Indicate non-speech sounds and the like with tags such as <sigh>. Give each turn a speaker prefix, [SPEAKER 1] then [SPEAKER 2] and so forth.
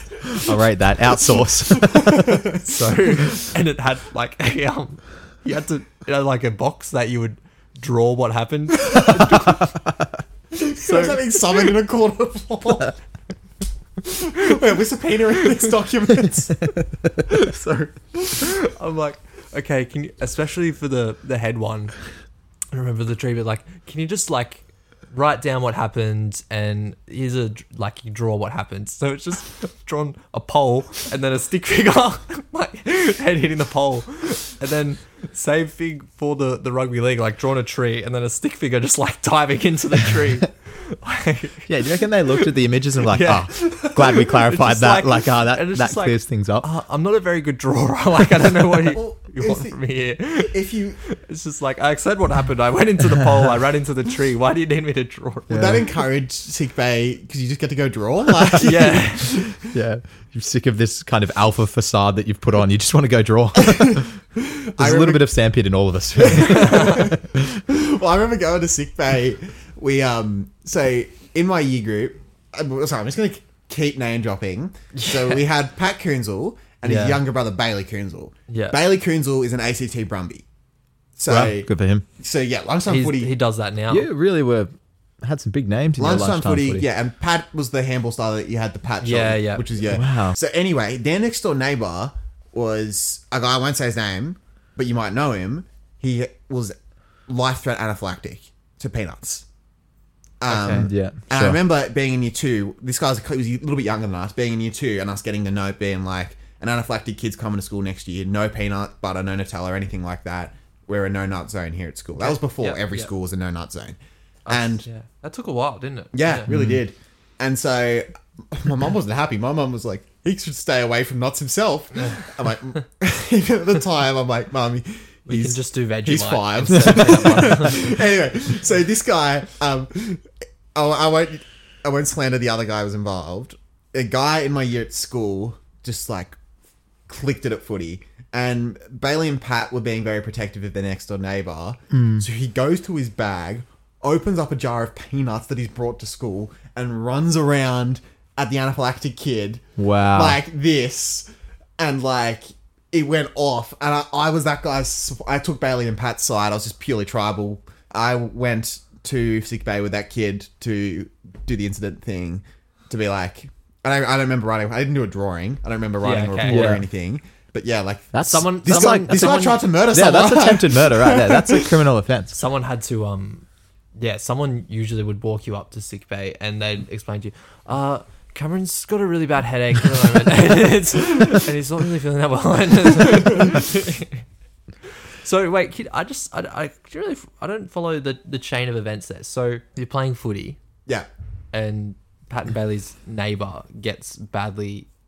[SPEAKER 1] rate that. Outsource.
[SPEAKER 2] so, <laughs> and it had like <laughs> a, um, you had to it had like a box that you would draw
[SPEAKER 1] <laughs>
[SPEAKER 2] what
[SPEAKER 1] <laughs>
[SPEAKER 2] happened. <laughs>
[SPEAKER 3] so, I was having summoned in a corner of the floor. Wait, we're
[SPEAKER 2] <laughs>
[SPEAKER 3] subpoenaing these documents. Sorry.
[SPEAKER 2] I'm like, okay, can you, especially for the the head one. I remember the tree, but like, can you just like write down what happened and here's a like you draw what happened. So it's just <laughs> drawn a pole and then a stick <laughs> figure, like head hitting the pole, and then same thing for the the rugby league, like drawn a tree and then a stick figure just like <laughs> diving into the
[SPEAKER 3] <laughs>
[SPEAKER 2] tree. Like,
[SPEAKER 1] Yeah, do you reckon they looked at the images and were like,
[SPEAKER 2] Yeah.
[SPEAKER 1] ah, glad
[SPEAKER 3] <laughs>
[SPEAKER 1] we clarified
[SPEAKER 2] Just
[SPEAKER 1] that. Like,
[SPEAKER 2] like-
[SPEAKER 1] ah,
[SPEAKER 2] and
[SPEAKER 1] that,
[SPEAKER 2] it's
[SPEAKER 1] that
[SPEAKER 2] just like-
[SPEAKER 1] clears things
[SPEAKER 3] "Oh."
[SPEAKER 1] up.
[SPEAKER 2] uh, I'm not a very good drawer. <laughs> Like I don't know
[SPEAKER 3] <laughs>
[SPEAKER 2] what you,
[SPEAKER 3] Well,
[SPEAKER 2] you
[SPEAKER 3] is
[SPEAKER 2] want
[SPEAKER 3] it-
[SPEAKER 2] from me here.
[SPEAKER 3] If you
[SPEAKER 2] It's just like I said what happened. I went into the pole. I ran into the tree. Why do you need me to draw?
[SPEAKER 3] would
[SPEAKER 2] it?
[SPEAKER 3] that encourage sick bay because you just get to go draw. <laughs> Like,
[SPEAKER 2] Yeah. <laughs>
[SPEAKER 1] Yeah. You're sick of this kind of alpha facade that you've put on. You just want to go draw. <laughs> There's a
[SPEAKER 3] remember-
[SPEAKER 1] little bit of sandpit in all of us. <laughs>
[SPEAKER 3] well, I remember going to sick bay. We um, so in my year group, I'm, sorry, I'm just gonna keep name dropping. So we had Pat Coonsall and
[SPEAKER 2] Yeah.
[SPEAKER 3] his younger brother Bailey Coonsall.
[SPEAKER 2] Yeah.
[SPEAKER 3] Bailey Coonsall is an ACT Brumby. So
[SPEAKER 1] Well, good for him.
[SPEAKER 3] so yeah, lunchtime
[SPEAKER 2] He's-
[SPEAKER 3] footy.
[SPEAKER 2] he does that now.
[SPEAKER 1] You really were had some big names in your
[SPEAKER 3] Lunchtime, footy,
[SPEAKER 1] footy.
[SPEAKER 3] yeah, and Pat was the handball star that you had the Pat
[SPEAKER 2] Yeah,
[SPEAKER 3] shot,
[SPEAKER 2] yeah.
[SPEAKER 3] which is yeah.
[SPEAKER 1] Wow.
[SPEAKER 3] So anyway, their next door neighbor was a guy. I won't say his name, but you might know him. He was life threat anaphylactic to peanuts. Um,
[SPEAKER 1] Okay. Yeah,
[SPEAKER 3] And I
[SPEAKER 1] sure.
[SPEAKER 3] remember being in year two. This guy was, he was a little bit younger than us. Being in year two, and us getting the note being like, an anaphylactic kid's coming to school next year. No peanut butter, no Nutella, or anything like that. We're a no nut zone here at school. That was before
[SPEAKER 2] Yeah,
[SPEAKER 3] every
[SPEAKER 2] yeah.
[SPEAKER 3] school was a no nut zone. And
[SPEAKER 2] yeah, that took a while, didn't it?
[SPEAKER 3] yeah, really did. And so my mum wasn't happy. My mum was like, he should stay away from nuts himself. I'm like, <laughs> even at the time, I'm like, mummy,
[SPEAKER 2] You
[SPEAKER 3] he's
[SPEAKER 2] can just do Vegemite.
[SPEAKER 3] he's <laughs> five. <laughs> anyway, so this guy, um, I, I won't, I won't slander the other guy who was involved. A guy in my year at school just like clicked it at footy, and Bailey and Pat were being very protective of their next door neighbour. So he goes to his bag, opens up a jar of peanuts that he's brought to school, and runs around at the anaphylactic kid.
[SPEAKER 1] Wow.
[SPEAKER 3] Like this, and like it went off, and I, I was that guy's. I took Bailey and Pat's side. I was just purely tribal. I went to sick bay with that kid to do the incident thing, to be like, I don't, I don't remember writing. I didn't do a drawing. I don't remember writing
[SPEAKER 2] Yeah,
[SPEAKER 3] a
[SPEAKER 2] okay.
[SPEAKER 3] report
[SPEAKER 1] Yeah.
[SPEAKER 3] or anything. But yeah, like
[SPEAKER 1] That's- Someone-
[SPEAKER 3] This
[SPEAKER 2] someone-
[SPEAKER 3] guy, this
[SPEAKER 2] someone-
[SPEAKER 3] guy tried to murder
[SPEAKER 1] Yeah,
[SPEAKER 3] someone.
[SPEAKER 1] that's attempted murder right there.
[SPEAKER 3] <laughs>
[SPEAKER 1] That's a criminal offense.
[SPEAKER 2] Someone had to um, yeah, someone usually would walk you up to sick bay and they'd explain to you, uh. Cameron's got a really bad headache at the moment, <laughs> and, it's- and he's not really feeling that well. <laughs> so wait, kid, I just I, I really I don't follow the, the chain of events there. So you're playing footy,
[SPEAKER 3] <laughs> yeah.
[SPEAKER 2] and Patton Bailey's neighbor gets badly